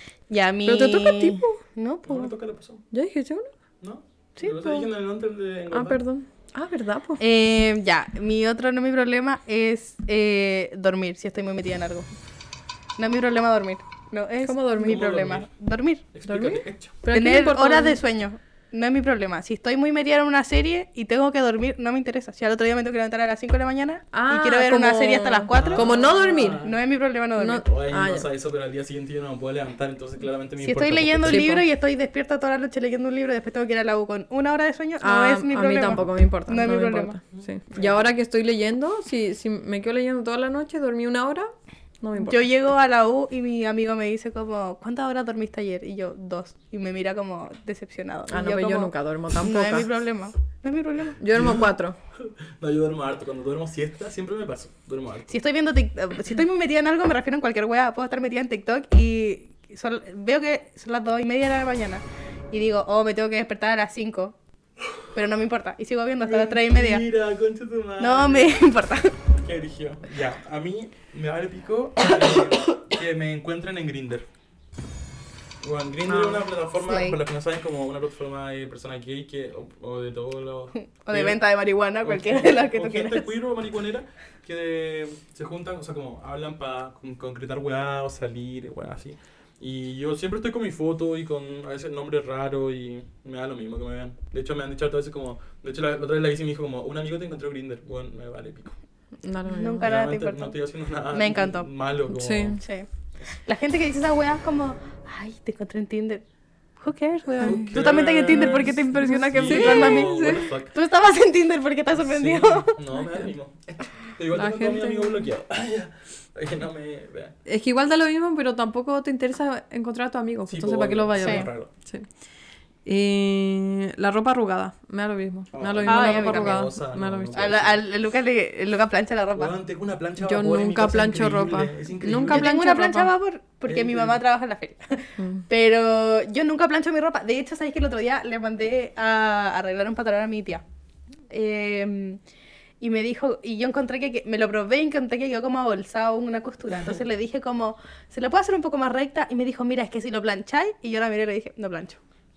Ya, mi... Pero te toca a ti, po. No, No po. me toca la persona. ¿Ya dije yo no? ¿No? Sí, Lo que te po. dije en el antes de Ah, engordar. perdón. Ah, ¿verdad? po? Eh, ya, mi otro no es mi problema es eh, dormir, si estoy muy metida en algo. No es mi problema dormir. No, es ¿Cómo dormir? mi ¿Cómo problema. Dormir. Explícate, ¿Dormir? cacha. ¿Pero a quién le Tener importa horas de dormir? sueño. No es mi problema. Si estoy muy metida en una serie y tengo que dormir, no me interesa. Si al otro día me tengo que levantar a las 5 de la mañana Ah, y quiero ver una como- serie hasta las 4, Como no dormir. no es mi problema no dormir. Hoy Ah, me ya. pasa eso, pero al día siguiente yo no me puedo levantar, entonces claramente me Si importa estoy poco. leyendo un Sí, po. libro y estoy despierta toda la noche leyendo un libro y después tengo que ir a la U con una hora de sueño, Ah, no es mi a problema. mí tampoco me importa. No es mi me problema. importa, sí. Y ahora que estoy leyendo, si, si me quedo leyendo toda la noche, dormí una hora, no me importa. Yo llego a la U y mi amigo me dice como, ¿cuántas horas dormiste ayer? Y yo, dos. Y me mira como decepcionado. ah, Y no, pero yo como, nunca duermo No tampoco. es mi problema. No es mi problema. Yo duermo cuatro. No, yo duermo harto. Cuando duermo siesta, siempre me paso. Duermo harto. Si estoy viendo TikTok, si estoy muy metida en algo, me refiero en cualquier wea, puedo estar metida en TikTok y sol- veo que son las dos y media de la mañana. Y digo, oh, me tengo que despertar a las cinco. Pero no me importa. Y sigo viendo hasta las tres y media. Mira, concha tu madre. No me importa. Qué dirigió. Ya, a mí me vale pico eh, que me encuentren en Grinder. Bueno, Ah, Grinder es una plataforma, Slay. para los que no saben, como una plataforma de personas gay que, o, o de todos los. O de venta de marihuana, cualquiera de las que tú o gente quieras. queer o marihuanera que se juntan, o sea, como hablan para concretar weá o salir, weá así. Y yo siempre estoy con mi foto y con a veces nombres raros y me da lo mismo que me vean. De hecho, me han dicho a veces como. De hecho, la, la otra vez la hice y me dijo como: Un amigo te encontró Grinder. Bueno, me vale pico. No, no, no, no. Nunca. Para nada te Realmente importa. no estoy haciendo nada Me encantó. malo. Como... Sí. Sí. La gente que dice esa wea es como, ay, te encontré en Tinder. Who cares, weón? Who Tú también estás en Tinder, ¿por qué te cares? impresiona que Sí, me encuentran a mí? what the fuck. Tú estabas en Tinder, ¿por qué estás sorprendido? Sí, No, me da lo mismo. Te digo, La tengo todo mi gente- amigo bloqueado. Es que no me vean. Es que igual da lo mismo, pero tampoco te interesa encontrar a tu amigo. Sí, entonces, po, ¿para qué lo vayas a Sí. ver? Sí. Y la ropa arrugada, me da lo mismo. Me da lo mismo Ah, la ya me ropa cambió. arrugada. Cosa, me da lo no, mismo. no. A, la- a Lucas le el Lucas plancha la ropa. Weón, tengo una plancha a Yo vapor en mi nunca casa, plancho increíble, ropa. es increíble. Nunca Yo plancho tengo ropa. una Eh, Mm. plancha a vapor porque mi mamá Increíble. trabaja en la feria. Pero yo nunca plancho mi ropa. De hecho, ¿sabéis que el otro día le mandé a arreglar un pantalón a mi tía? Eh, y me dijo, y yo encontré que, que- me lo probé y encontré que quedó como abolsado una costura. Entonces le dije como, ¿se lo puede hacer un poco más recta? Y me dijo, mira, es que si lo plancháis. Y yo la miré y le dije, no plancho.